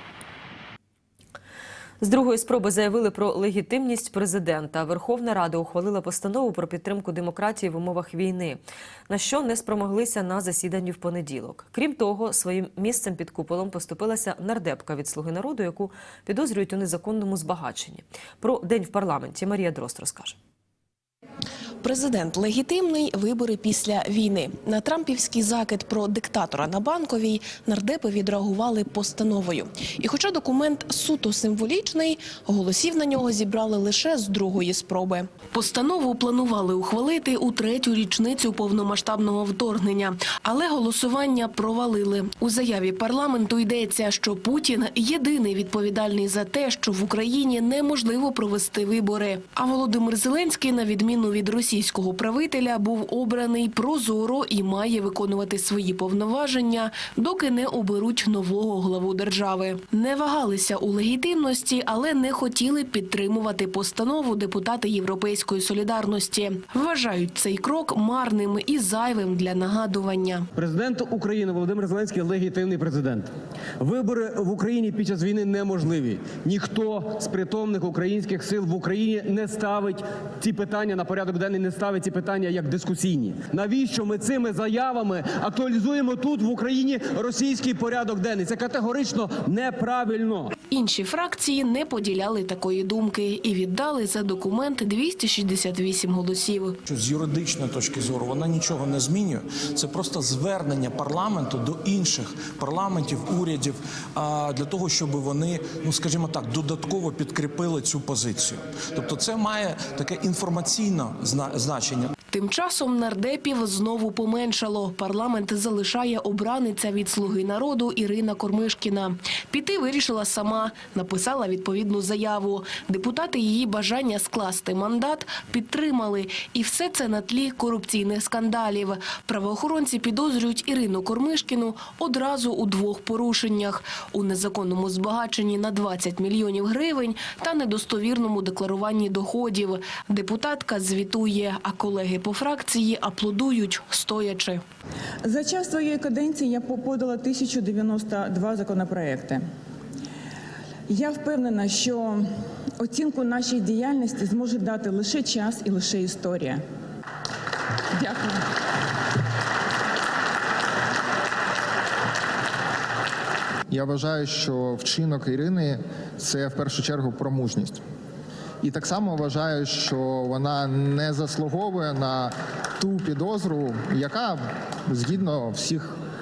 З другої спроби заявили про легітимність президента. Верховна Рада ухвалила постанову про підтримку демократії в умовах війни, на що не спромоглися на засіданні в понеділок. Крім того, своїм місцем під куполом поступилася нардепка від слуги народу, яку підозрюють у незаконному збагаченні. Про день в парламенті Марія Дрозд розкаже. Президент легітимний, вибори після війни. На трампівський закид про диктатора на банковій нардепи відреагували постановою. І, хоча документ суто символічний, голосів на нього зібрали лише з другої спроби. Постанову планували ухвалити у третю річницю повномасштабного вторгнення, але голосування провалили. У заяві парламенту йдеться, що Путін єдиний відповідальний за те, що в Україні неможливо провести вибори. А Володимир Зеленський, на відміну від російського правителя, був обраний прозоро і має виконувати свої повноваження, доки не оберуть нового главу держави. Не вагалися у легітимності, але не хотіли підтримувати постанову депутати Європейської солідарності. Вважають цей крок марним і зайвим для нагадування. Президент України Володимир Зеленський легітимний президент. Вибори в Україні під час війни неможливі. Ніхто з притомних українських сил в Україні не ставить ці питання на порядок денний, не ставить ці питання як дискусійні. Навіщо ми цими заявами актуалізуємо тут в Україні російський порядок денний? Це категорично неправильно. Інші фракції не поділяли такої думки і віддали за документ 268 голосів. що з юридичної точки зору вона нічого не змінює. Це просто звернення парламенту до інших парламентів, урядів для того, щоб вони, ну скажімо так, додатково підкріпили цю позицію. Тобто, це має таке інформаційне зна- значення. Тим часом нардепів знову поменшало. Парламент залишає обраниця від слуги народу Ірина Кормишкіна. Піти вирішила сама, написала відповідну заяву. Депутати її бажання скласти мандат підтримали, і все це на тлі корупційних скандалів. Правоохоронці підозрюють Ірину Кормишкіну одразу у двох порушеннях: у незаконному збагаченні на 20 мільйонів гривень та недостовірному декларуванні доходів. Депутатка звітує, а колеги по фракції аплодують стоячи. За час своєї каденції я подала 1092 законопроекти. Я впевнена, що оцінку нашій діяльності зможе дати лише час і лише історія. Дякую. Я вважаю, що вчинок Ірини це в першу чергу про мужність. І так само вважаю, що вона не заслуговує на ту підозру, яка згідно всіх